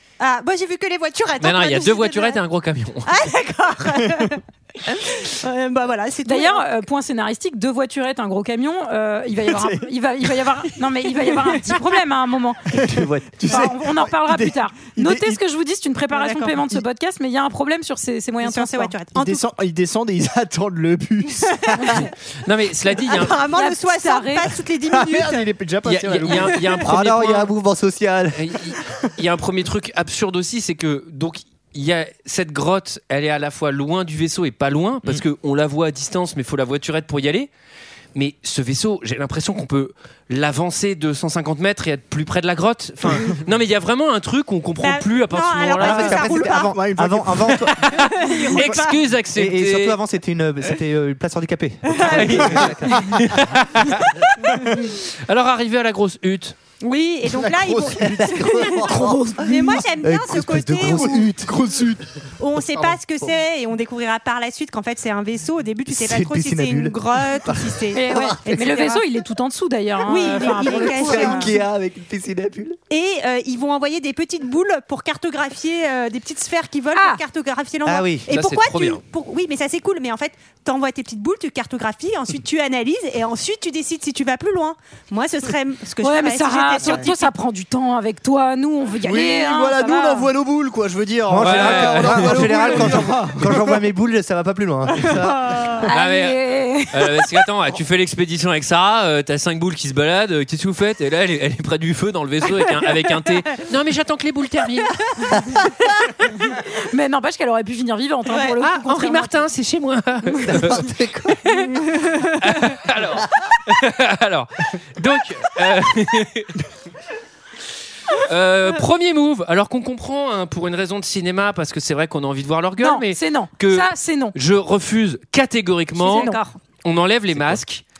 ah, moi j'ai vu que les voiturettes. Non, non, Antoine, il y a je deux suis voiturettes et un gros camion. Ah. Euh, bah voilà, c'est tout. D'ailleurs, euh, point scénaristique, deux voiturettes, un gros camion, euh, il va y avoir, un, il va, il va y avoir, non mais il va y avoir un petit problème hein, à un moment. Enfin, on, on en reparlera plus tard. Notez ce que je vous dis, c'est une préparation D'accord. paiement de ce podcast, mais il y a un problème sur ces, ces moyens de Sur ces transport. voiturettes. Ils, descend- ils descendent et ils attendent le bus. Non, mais cela dit, il y a un. Apparemment, le La petite 60 arrêt. passe toutes les 10 Ah minutes. merde, il est déjà Il y a- passé. il y a- il y a un- il y a un Ah premier non, il y a point. un mouvement social. Euh, Il- il y a un premier truc absurde aussi, c'est que donc il y a cette grotte, elle est à la fois loin du vaisseau et pas loin Mm. parce que on la voit à distance, mais faut la voiturette pour y aller. Mais ce vaisseau, j'ai l'impression qu'on peut l'avancer de 150 mètres et être plus près de la grotte. Enfin, non, mais il y a vraiment un truc qu'on comprend Bah, plus à partir non, de ce alors parce moment-là. que ça roule pas. Ah, Avant, avant, avant, Excuse et, acceptée. et surtout avant, c'était une, euh, c'était euh, une place handicapée. Alors arrivé à la grosse hutte. Oui, et donc là, ils vont. Mais moi, j'aime bien ce côté où où on ne sait pas ce que c'est et on découvrira par la suite qu'en fait, c'est un vaisseau. Au début, tu sais C'est pas une trop si piscine à c'est une bulles. grotte ou si c'est. Et ouais. Mais etc. le vaisseau, il est tout en dessous d'ailleurs. hein. Oui, il est- Enfin, il pour le est coup, caché. euh, Ikea avec une piscine à bulles. Et euh, ils vont envoyer des petites boules pour cartographier euh, des petites sphères qui volent pour cartographier l'endroit. Ah oui, et ça, pourquoi c'est trop tu bien. pour- oui, mais ça c'est cool mais en fait, tu envoies tes petites boules, tu cartographies, ensuite tu analyses et ensuite tu décides si tu vas plus loin. Moi ce serait ce que je Ouais, ferais mais si Thomas, toi, toi, ça prend du temps avec toi. Nous, on veut y aller. Oui, hein, voilà, ça nous va. on envoie nos boules, quoi, je veux dire. Moi, en général, quand- en général, quand j'envoie Quand j'envoie mes boules, ça va pas plus loin. Ah, mais, euh, parce que, attends, tu fais l'expédition avec Sarah, euh, t'as 5 boules qui se baladent, euh, qu'est-ce que vous faites Et là, elle est, elle est près du feu dans le vaisseau avec un, avec un thé. Non, mais j'attends que les boules terminent. mais n'empêche qu'elle aurait pu finir vivante. hein, pour le Ah, coup, Henri contrairement- Martin, c'est chez moi. alors, alors, donc, euh, euh, premier move. Alors qu'on comprend hein, pour une raison de cinéma, parce que c'est vrai qu'on a envie de voir leur gueule, Non, mais c'est non. que Ça, c'est non. je refuse catégoriquement. C'est non. On enlève les masques.